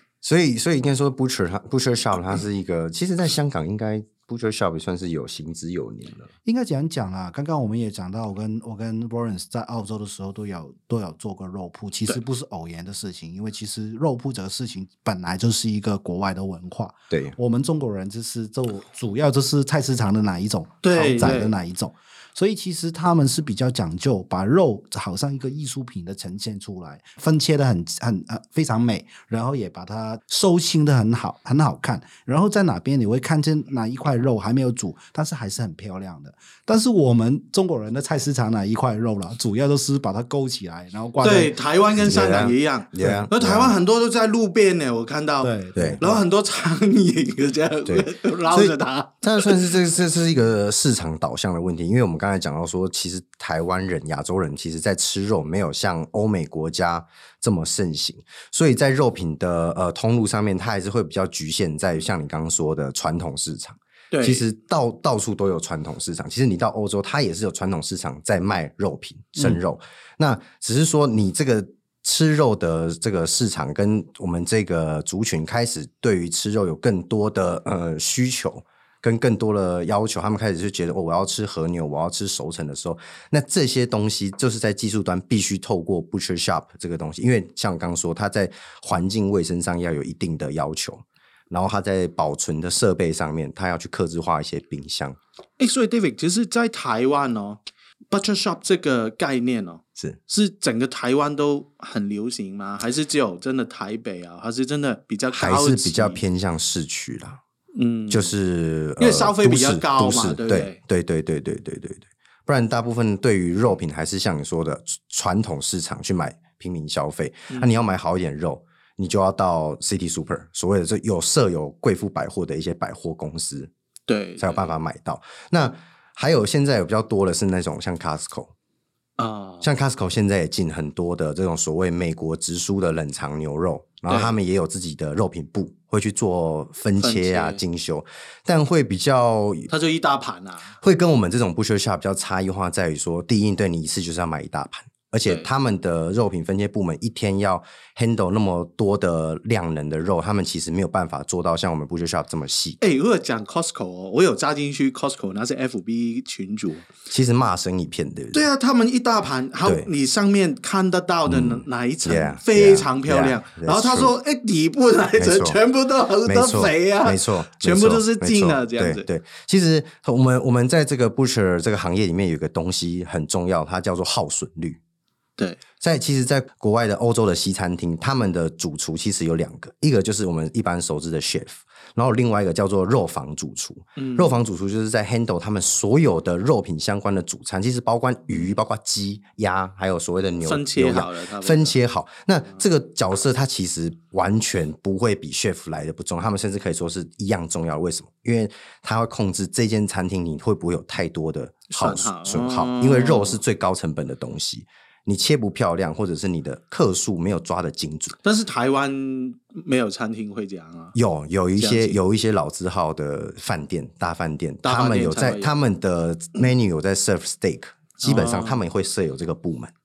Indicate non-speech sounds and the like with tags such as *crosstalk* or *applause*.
所以所以应该说 butcher 它 butcher shop 它是一个，其实在香港应该 butcher shop 也算是有行之有年了。应该讲讲啦，刚刚我们也讲到，我跟我跟 Lawrence 在澳洲的时候都有都有做过肉铺，其实对不是偶然的事情，因为其实肉铺这个事情本来就是一个国外的文化，对，我们中国人就是就主要就是菜市场的哪一种，对豪宅的对哪一种，所以其实他们是比较讲究把肉好像一个艺术品的呈现出来，分切的很很呃非常美，然后也把它收清的很好，很好看。然后在哪边你会看见哪一块肉还没有煮，但是还是很漂亮的。但是我们中国人的菜市场哪一块肉了，主要都是把它勾起来，然后挂在对，台湾跟香港也一样。对啊，而台湾很多都在路边呢，我看到。对对然后很多苍蝇这对 *laughs* 样捞着它。当然算是这这是一个市场导向的问题，因为我们刚才讲到说，其实台湾人、亚洲人其实在吃肉没有像欧美国家这么盛行，所以在肉品的呃通路上面，它还是会比较局限在于像你刚刚说的传统市场。对，其实到到处都有传统市场。其实你到欧洲，它也是有传统市场在卖肉品、生肉。那只是说你这个吃肉的这个市场跟我们这个族群开始对于吃肉有更多的呃需求。跟更多的要求，他们开始就觉得哦，我要吃和牛，我要吃熟成的时候，那这些东西就是在技术端必须透过 butcher shop 这个东西，因为像刚说，它在环境卫生上要有一定的要求，然后它在保存的设备上面，它要去克制化一些冰箱，哎，所以 David，其实，在台湾哦，butcher shop 这个概念哦，是是整个台湾都很流行吗？还是只有真的台北啊？还是真的比较还高是级比较偏向市区啦。嗯，就是因为呃消费比较都市高都嘛市对对不对对对对对对对，不然大部分对于肉品还是像你说的传统市场去买平民消费。嗯那、你要买好一点肉，你就要到 City Super 所谓的这有设有贵妇百货的一些百货公司对才有办法买到。那还有现在有比较多的是那种像 Costco，啊，像 Costco 现在也进很多的这种所谓美国直输的冷藏牛肉，然后对他们也有自己的肉品部，会去做分分切啊、切精修，但会比较它就一大盘啊，会跟我们这种 butcher shop 比较差异化，在于说，第一，对你一次就是要买一大盘，而且对他们的肉品分切部门一天要 handle 那么多的量能的肉，他们其实没有办法做到像我们 butcher shop 这么细。哎，如果讲 Costco 哦，我有扎进去 Costco，那是 FB 群主，其实骂声一片，对不对？啊，他们一大盘，还有对嗯你上面看得到的哪哪一层 Yeah，非常漂亮 yeah，that's 然后他说，哎，底部哪一没层错全部都没都错，肥啊，没错， *laughs* 全部没错都是进了没错这样子对，对其实我们我们在这个 butcher 这个行业里面有一个东西很重要，它叫做耗损率。对，在其实，在国外的欧洲的西餐厅，他们的主厨其实有两个，一个就是我们一般熟知的 chef，然后另外一个叫做肉房主厨。嗯肉房主厨就是在 handle 他们所有的肉品相关的主餐，其实包括鱼、包括鸡、鸭，还有所谓的牛分切牛羊好了，差不多分切好。那这个角色他其实完全不会比 chef 来的不重要，他们甚至可以说是一样重要。为什么？因为他会控制这间餐厅你会不会有太多的耗损耗损耗，哦因为肉是最高成本的东西。你切不漂亮，或者是你的克数没有抓的精准，但是台湾没有餐厅会这样啊，有有一这样些子有一些老字号的饭店、大饭店，大饭店他们有嗯才在会有他们的 menu 有在 serve steak，基本上哦他们会设有这个部门。